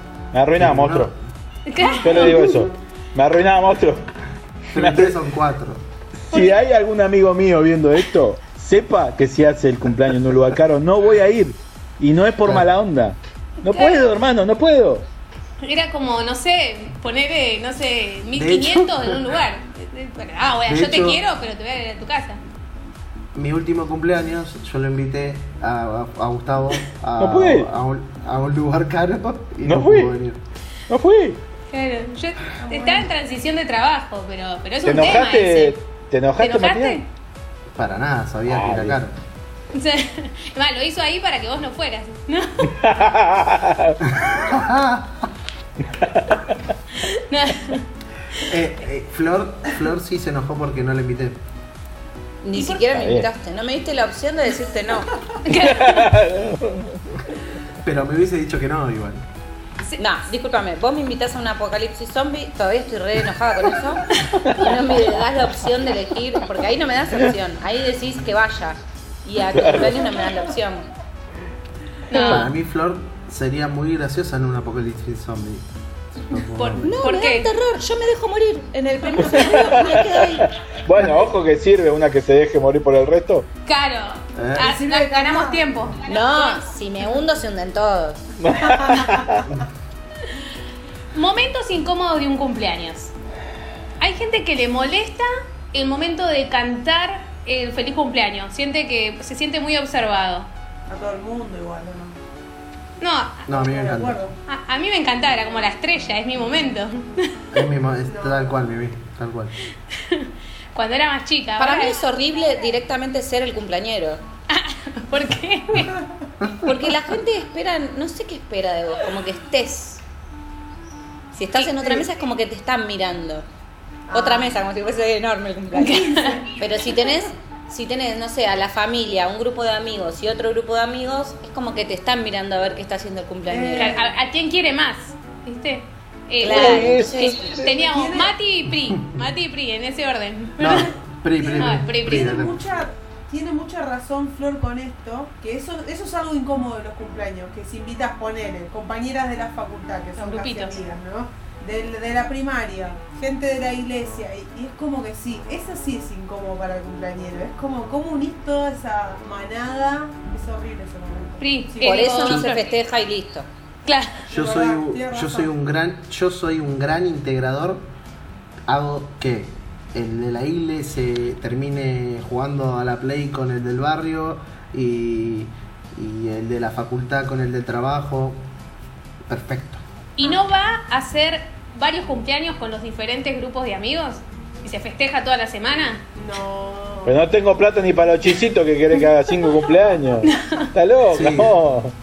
Me arruinás, monstruo. Yo le digo eso. Me arruinás, monstruo. son cuatro. Si hay algún amigo mío viendo esto, sepa que si hace el cumpleaños en un lugar caro, no voy a ir. Y no es por mala onda. No puedo, hermano, no puedo. Era como, no sé, poner, eh, no sé, De 1500 hecho- en un lugar. Bueno, ah, bueno, De yo te hecho- quiero, pero te voy a ir a tu casa. Mi último cumpleaños, yo lo invité a, a- a Gustavo a, No fui. a un, a un lugar caro y no, No fui. pudo venir. No fui. Claro, yo estaba en transición de trabajo, pero, pero es ¿Te un tema ese. enojaste? ¿Te enojaste, ¿Te enojaste? Matías? Para nada, sabía Ah, que era caro. O sea, es más, lo hizo ahí para que vos no fueras, ¿no? No, Eh, eh, Flor, Flor sí se enojó porque no la invité. Ni siquiera me Está bien. invitaste, no me diste la opción de decirte no. Pero me hubiese dicho que no, igual. No, discúlpame, vos me invitás a un apocalipsis zombie, todavía estoy re enojada con eso, y no me das la opción de elegir, porque ahí no me das opción, ahí decís que vaya, y a tu Claro. cumpleaños no me das la opción. Para No, mí, Flor sería muy graciosa en un apocalipsis zombie. no me da un terror, yo me dejo morir en el primer segundo, me quedo ahí. Bueno, ojo que sirve una que se deje morir por el resto. Claro, ¿Eh? Ah, ganamos tiempo. No, si me hundo se hunden todos. Momentos incómodos de un cumpleaños. Hay gente que le molesta el momento de cantar el feliz cumpleaños. Siente que se siente muy observado. A todo el mundo igual, ¿o ¿no? No, a, No, a mí me De encanta. acuerdo. a mí me encantaba, era como la estrella, es mi momento. Es, mi mo- es tal cual, mi tal cual. Cuando era más chica. Para ahora mí es horrible directamente ser el cumpleañero. ¿Por qué? Porque la gente espera, no sé qué espera de vos, como que estés. Si estás en otra mesa es como que te están mirando. Otra mesa, como si fuese enorme el cumpleaños. Pero si tenés, si tenés, no sé, a la familia, un grupo de amigos y otro grupo de amigos, es como que te están mirando a ver qué está haciendo el cumpleañero. Claro, a, a quién quiere más? ¿Viste? Eh, Claro, eh, sí. teníamos Mati y Pri. Mati y Pri, en ese orden. No, pri, pri, No, pri, pri, pri. pri, Tiene dale. mucha, tiene mucha razón Flor con esto, que eso, eso es algo incómodo de los cumpleaños, que si invitas ponele, compañeras de la facultad, que son casi Grupitos. amigas, ¿no? Del- De, la primaria, gente de la iglesia, y, y es como que sí, eso sí es incómodo para el cumpleañero, es como, como unís toda esa manada, es horrible ese momento. Sí. Por eso no se festeja y listo. Claro. Yo soy, un- yo soy un gran, yo soy un gran integrador. Hago que el de la isla se termine jugando a la play con el del barrio y, y el de la facultad con el del trabajo. Perfecto. ¿Y no va a hacer varios cumpleaños con los diferentes grupos de amigos? ¿Y se festeja toda la semana? Pero Pues no tengo plata ni para los chisitos que quieren que haga cinco cumpleaños. Está loco.